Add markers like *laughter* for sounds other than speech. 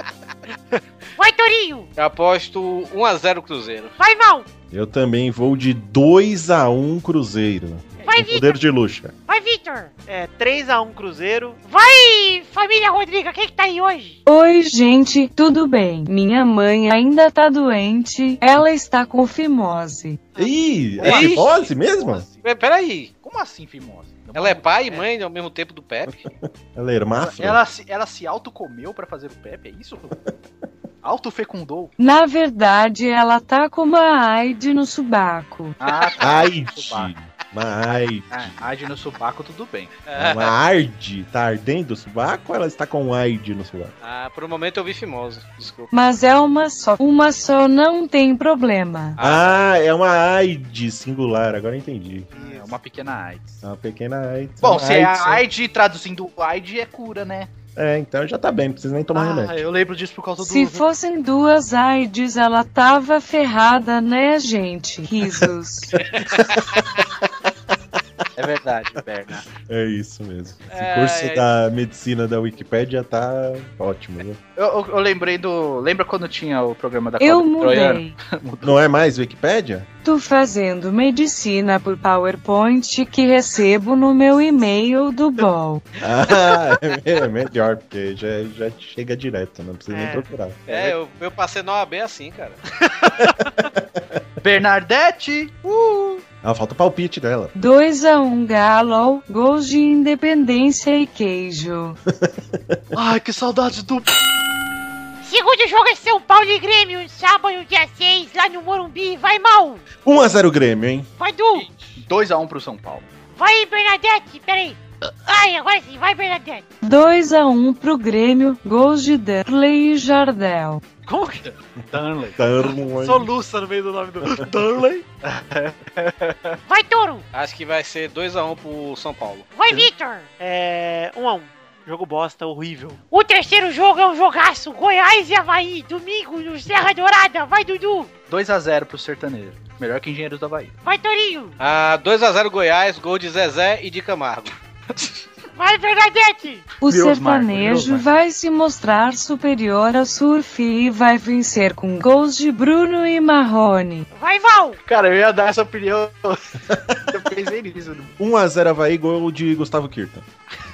Vai, Torinho. Eu aposto 1x0 Cruzeiro. Vai, Mal. Eu também vou de 2 a 1 Cruzeiro. Vai, Com poder Victor. de luxa. Vai, Victor. É 3x1 Cruzeiro. Vai, família Rodriga. Quem que tá aí hoje? Oi, gente, tudo bem? Minha mãe ainda tá doente, ela está com fimose. Ih, é Ixi. fimose mesmo? Mas Peraí, assim? Como assim, Fimose? ela é pai e mãe ao mesmo tempo do Pepe? Ela é hermáfro? Ela se, ela se autocomeu pra fazer o Pepe, é isso? Autofecundou. Na verdade, ela tá com uma AIDS no subaco. *laughs* Ah, Aide. Subaco. Uma aide. Ah, AIDS no sobaco, tudo bem. Uma arde. Tá ardendo o subaco ou ela está com aide no subaco? *laughs* Ah, por um momento eu vi Fimosa, desculpa. Mas é uma só. Uma só não tem problema. Ah, é uma aide singular. Agora eu entendi. É uma pequena AIDS. É uma pequena aide. Bom, Uma se é AIDS, a AIDS, traduzindo AIDS, é cura, né? É, então já tá bem. Não precisa nem tomar Ah, remédio. eu lembro disso por causa Se do... fossem duas AIDS, ela tava ferrada, né, gente? Risos. É verdade, Berna. É isso mesmo. Esse É, curso é da medicina da Wikipédia tá *laughs* ótimo. Né? Eu, eu- eu lembrei do... Lembra quando tinha o programa da Eu cobra troiana? mudei. Não é mais Wikipédia? Tô fazendo medicina por PowerPoint que recebo no meu e-mail do BOL. Ah, *laughs* é melhor, porque já, já chega direto, não precisa É. nem procurar. É, eu, eu passei na OAB assim, cara. Bernadette! Ah, falta o palpite dela. 2 a 1 Galo, gols de independência e queijo. Ai, que saudade do... Segundo jogo é São Paulo e Grêmio, sábado, dia 6, lá no Morumbi. Vai, Mal. 1x0 Grêmio, hein? Vai, Du. 2x1 pro São Paulo. Vai, Bernadette. Peraí. Ai, agora sim. Vai, Bernadette. 2 a 1 pro Grêmio, gols de Danley e Jardel. Como que Dunley. Ah, Tamo, hein? soluça no meio do nome *laughs* do Dunley? Vai, Toro. Acho que vai ser 2x1 pro São Paulo. Vai, Victor. É 1x1. Jogo bosta, horrível. O terceiro jogo é um jogaço. Goiás e Havaí, domingo no Serra Dourada. Vai, Dudu. 2x0 pro Sertanejo. Melhor que Engenheiros do Havaí. Vai, Torinho. Ah, 2x0 Goiás, gol de Zezé e de Camargo. Vai, Bernadette. O Deus, Marco, Deus, sertanejo Marco. vai se mostrar superior ao surf e vai vencer com gols de Bruno e Marrone. Vai, Val. Cara, eu ia dar essa opinião. eu pensei nisso. 1x0 Havaí, gol de Gustavo Kirtan.